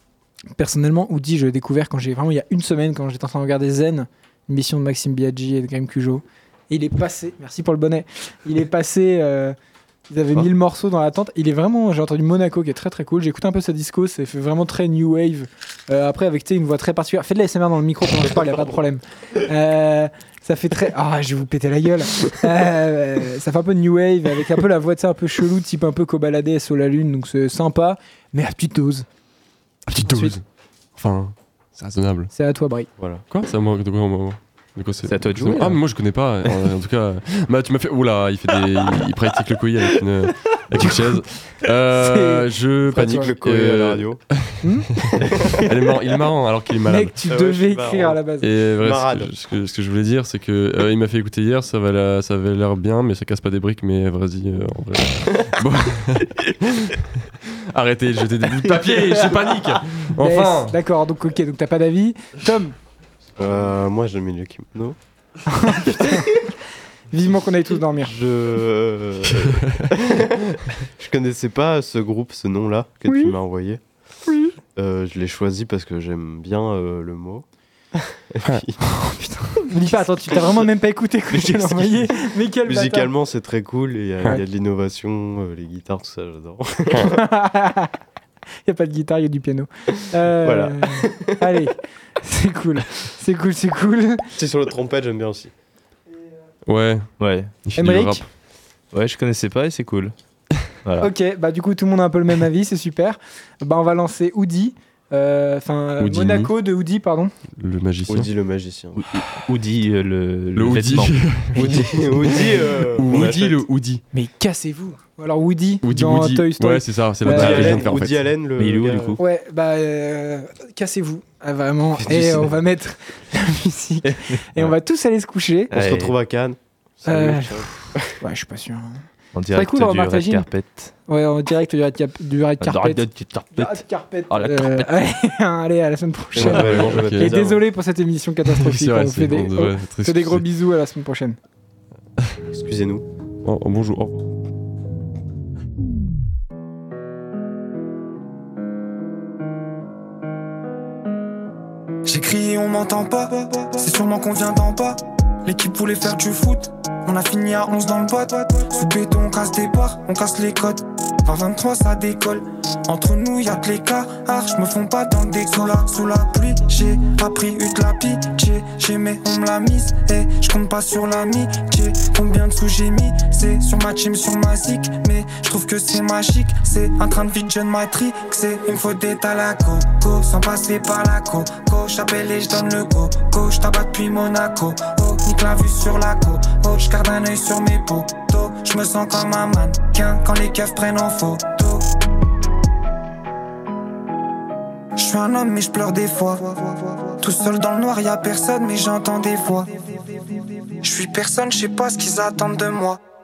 personnellement, Hoodie, je l'ai découvert quand j'ai vraiment il y a une semaine, quand j'étais en train de regarder Zen, une mission de Maxime Biaggi et de Graham Cujo. Et il est passé, merci pour le bonnet, il est passé, euh, ils avaient mis le morceau dans la tente. Il est vraiment, j'ai entendu Monaco qui est très très cool. J'ai écouté un peu sa disco, c'est fait vraiment très new wave. Euh, après, avec tu sais, une voix très particulière. Fais de la SMR dans le micro pendant que je parle, il a pas de problème. Euh, ça fait très. Ah, je vais vous péter la gueule. Euh, ça fait un peu new wave avec un peu la voix, tu sais, un peu chelou, type un peu cobaladé sur la lune, donc c'est sympa, mais à petite dose. Petite Ensuite. dose. Enfin, c'est raisonnable. C'est à toi, Brie. Voilà. Quoi Ça manque de quoi en moment Du coup, c'est C'est à toi de jouer, Ah, là. mais moi je connais pas. En, en tout cas, bah, tu m'as fait. Oula, il fait des. il- Il pratique le couille avec une, avec une chaise. Euh, je panique. euh, Panique le coé à la radio. Elle est mar- Il est marrant alors qu'il est malade. Mec, tu Ah ouais, je devais suis écrire marrant. à la base. Et vrai, ce, Marade. que, ce que- ce que je voulais dire, c'est que euh, il m'a fait écouter hier, ça, va la- ça avait l'air bien, mais ça casse pas des briques, mais vas-y, euh, en vrai. Bon. Arrêtez de jeter des bouts de papier, je panique Enfin Yes, D'accord, donc ok, donc t'as pas d'avis. Tom, Euh, moi, j'aime bien le kimono. vivement qu'on aille tous dormir. Je. euh, je connaissais pas ce groupe, ce nom-là que Oui. tu m'as envoyé. Euh, je l'ai choisi parce que j'aime bien euh, le mot. Et puis, Me dis pas, attends, tu t'as vraiment même pas écouté quand Mais je te l'ai qu'est-ce envoyé. Mais quel bâtard. musicalement, c'est très cool. et Il y, a il y a de l'innovation, euh, les guitares, tout ça, j'adore. Il n'y a pas de guitare, il y a du piano. Euh, Voilà. allez, c'est cool. C'est cool, c'est cool. c'est sur le trompette, j'aime bien aussi. Ouais, Ouais. il fait du Emmerich rap. Ouais, je connaissais pas et c'est cool. Voilà. Ok, bah du coup, tout le monde a un peu le même avis, c'est super. Bah on va lancer Oudi. euh, Enfin, euh, Houdini. Monaco de Oudi, pardon. Le magicien. Woody le magicien. Woody, euh, le, Le Woody. vêtement. Woody, Woody, euh, Ou qu'on Woody, achète. le Woody. Mais cassez-vous. Ou alors Woody, Woody, dans Woody. Toy Story. Ouais, c'est ça, c'est la Euh, Woody blague que je viens de Allen, faire. Ah, en Woody fait. Allen, le. Mais il est où gars, du coup Ouais, bah euh, cassez-vous, Ah, vraiment. Faites du Et cinéma. on va mettre la musique. Et on va tous aller se coucher. On se Ah, Ouais. retrouve à Cannes. Salut, Euh, ciao. Ouais, je suis pas sûr. hein. En direct cool, du Robert red Tagine. carpet. Ouais, en direct du Red, Cap- du red Carpet. Ah, Red carpet. Red Carpet. Ah, la Euh, allez, à la semaine Et moi, prochaine. je vais manger ma Et Et pizza, moi. désolé pour cette émission C'est catastrophique. vrai, on c'est fait des, on devrait être on fait des gros excusé. bisous à la semaine prochaine. euh, Excusez-nous. Oh, oh, bonjour. au revoir. J'ai crié, on m'entend pas. C'est sûrement qu'on vient d'en bas. L'équipe voulait faire du foot. On a fini à 11 dans le boîte. Sous béton, on casse des barres, on casse les codes. Par 23, ça décolle. Entre nous, y'a de l'écart. Je me fonds pas dans le décor. Sous la, sous la pluie, j'ai appris, eu de la pitié. J'aimais, on me l'a mise. Et je compte pas sur l'amitié. Combien de sous j'ai mis C'est sur ma team, sur ma zik. Mais je trouve que c'est magique. C'est un train de vie de jeune matrix. Il me faut des talacos. Go, sans passer par la co. Go, j'appelle et je donne le go. Go, je tabac depuis Monaco. Oh, nique la vue sur la co. Oh, je garde un œil sur mes poteaux. Je me sens comme un mannequin quand les keufs prennent en photo. Je suis un homme mais je pleure des fois. Tout seul dans le noir, y a personne mais j'entends des voix. Je suis personne, je sais pas ce qu'ils attendent de moi.